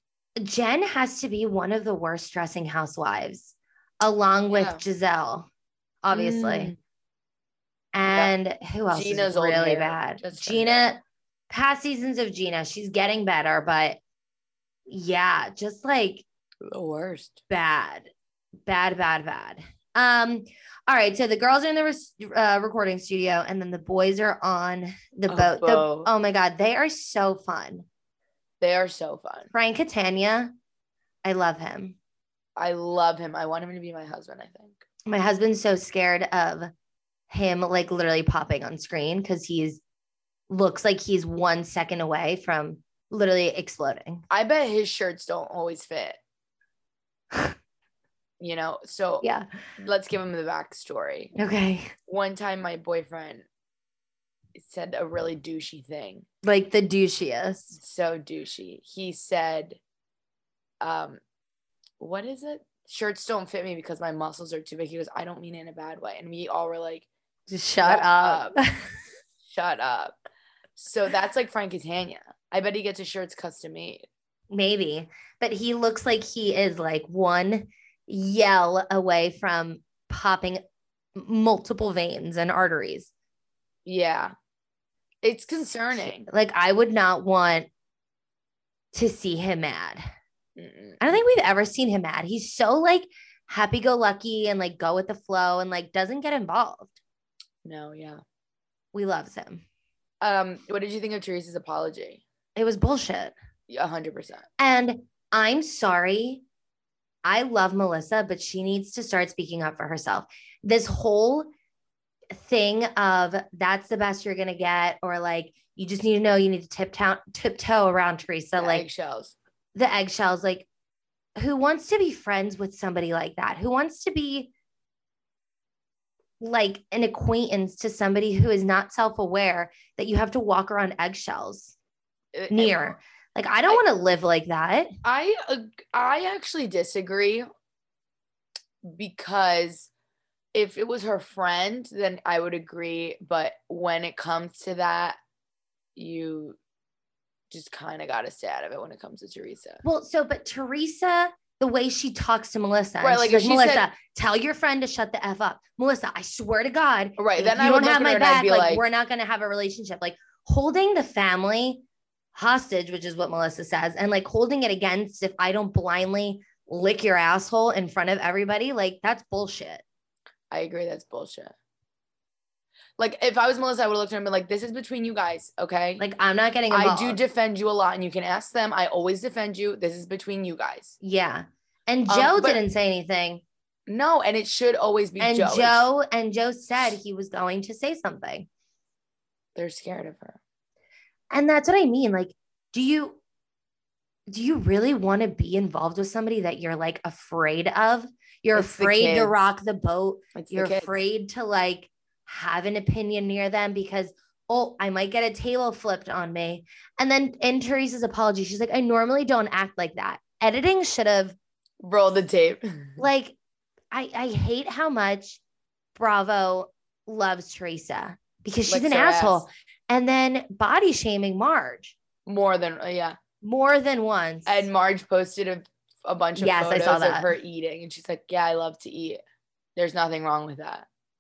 Jen has to be one of the worst dressing housewives, along Yeah. Mm. with Giselle, obviously. And who else Gina's is old really hair. bad? Just her Gina, past seasons of Gina, she's getting better, but yeah, just like Mm, the worst. bad, bad, bad, bad. Um, all right. So the girls are in the res- uh, recording studio, and then the boys are on the A boat. The- boat. oh my god, they are so fun. They are so fun. Brian Catania, I love him. I love him. I want him to be my husband, I think. My husband's so scared of him like literally popping on screen because he's looks like he's one second away from literally exploding. I bet his shirts don't always fit. you know, so Yeah. let's give him the backstory. Okay. one time my boyfriend said a really douchey thing. Like the douchiest. So douchey. He said, um, what is it? Shirts don't fit me because my muscles are too big. He goes, I don't mean it in a bad way. And we all were like, Just shut Shut up. shut up. So that's like Frank Catania. I bet he gets his shirts custom made. Maybe. But he looks like he is like one yell away from popping m- multiple veins and arteries. Yeah. It's concerning. Like I would not want to see him mad. Mm-mm. I don't think we've ever seen him mad. He's so like happy go lucky and like go with the flow and like doesn't get involved. No, yeah. We loves him. Um, what did you think of Teresa's apology? It was bullshit. A hundred percent. And I'm sorry. I love Melissa, but she needs to start speaking up for herself. This whole thing of that's the best you're gonna get, or like you just need to know you need to tiptoe tiptoe around Teresa, like eggshells. the eggshells. Like, who wants to be friends with somebody like that? Who wants to be like an acquaintance to somebody who is not self aware that you have to walk around eggshells It- it- near? Like, I don't I- want to live like that. I ag- I actually disagree because if it was her friend, then I would agree. But when it comes to that, you just kind of got to stay out of it when it comes to Teresa. Well, so but Teresa, the way she talks to Melissa, Right, and like, she goes, if she Melissa, said- tell your friend to shut the f up. Melissa, I swear to God, Right, if then you I would don't look at have my her and I'd back. be Like, like- we're not gonna have a relationship. Like holding the family hostage, which is what Melissa says, and like holding it against if I don't blindly lick your asshole in front of everybody, like that's bullshit. I agree. That's bullshit. Like if I was Melissa, I would have looked at her and been like, "This is between you guys, okay?" Like I'm not getting I involved. do defend you a lot, and you can ask them. I always defend you. This is between you guys. yeah. And Um, Joe but- didn't say anything. No, and it should always be And Joe. It's- Joe and Joe said he was going to say something. They're scared of her. And that's what I mean. Like, do you do you really want to be involved with somebody that you're like afraid of? You're It's the afraid to kids. rock the boat. It's You're the kid. afraid to like have an opinion near them because oh, I might get a table flipped on me. And then in Teresa's apology, she's like, I normally don't act like that. Editing should have Roll the tape. like I I hate how much Bravo loves Teresa because she's Licks an her ass. asshole. And then body shaming Marge More than yeah. more than once. And Marge posted a, a bunch of Yes, I photos saw of that. her eating, and she's like, "Yeah, I love to eat. There's nothing wrong with that."